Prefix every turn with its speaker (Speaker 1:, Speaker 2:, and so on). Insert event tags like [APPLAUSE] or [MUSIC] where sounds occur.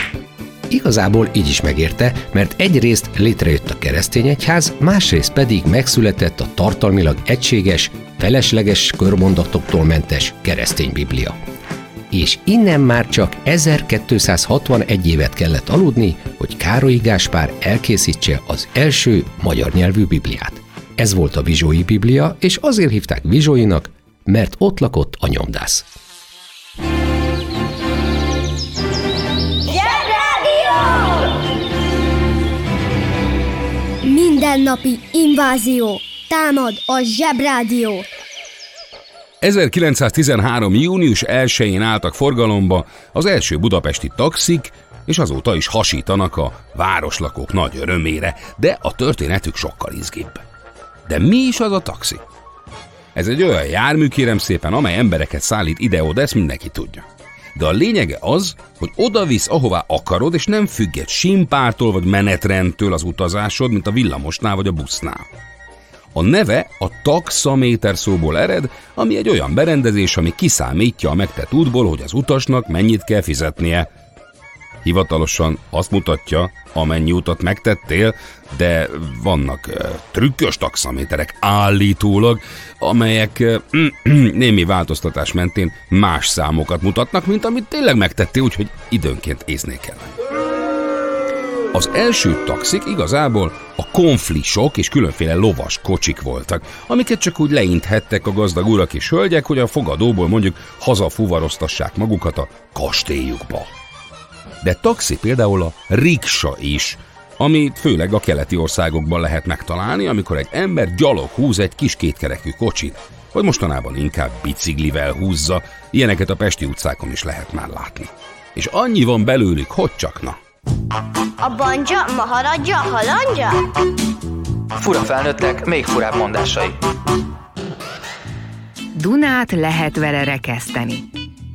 Speaker 1: Igazából így is megérte, mert egyrészt létrejött a keresztény egyház, másrészt pedig megszületett a tartalmilag egységes, felesleges körmondatoktól mentes keresztény biblia. És innen már csak 1261 évet kellett aludni, hogy Károlyi Gáspár elkészítse az első magyar nyelvű bibliát. Ez volt a Vizsói Biblia, és azért hívták Vizsóinak, mert ott lakott a nyomdász.
Speaker 2: Mindennapi invázió. Támad a Zsebrádió.
Speaker 3: 1913. június 1-én álltak forgalomba az első budapesti taxik, és azóta is hasítanak a városlakók nagy örömére, de a történetük sokkal izgibb. De mi is az a taxi? Ez egy olyan jármű, kérem szépen, amely embereket szállít ide-oda, ezt mindenki tudja. De a lényege az, hogy oda visz, ahová akarod, és nem függ egy simpártól vagy menetrendtől az utazásod, mint a villamosnál vagy a busznál. A neve a taxaméter szóból ered, ami egy olyan berendezés, ami kiszámítja a megtett útból, hogy az utasnak mennyit kell fizetnie. Hivatalosan azt mutatja, amennyi utat megtettél, de vannak uh, trükkös taxaméterek állítólag, amelyek uh, [CLEARS THROAT] némi változtatás mentén más számokat mutatnak, mint amit tényleg megtettél, úgyhogy időnként észnél kell. Az első taxik igazából a konflisok és különféle lovas kocsik voltak, amiket csak úgy leinthettek a gazdag urak és hölgyek, hogy a fogadóból mondjuk hazafuvaroztassák magukat a kastélyukba. De taxi például a riksa is, amit főleg a keleti országokban lehet megtalálni, amikor egy ember gyalog húz egy kis kétkerekű kocsit, vagy mostanában inkább biciklivel húzza, ilyeneket a Pesti utcákon is lehet már látni. És annyi van belőlük, hogy csak na.
Speaker 4: A banja, maharadja, halandja?
Speaker 5: Fura felnőttek, még furább mondásai.
Speaker 6: Dunát lehet vele rekeszteni.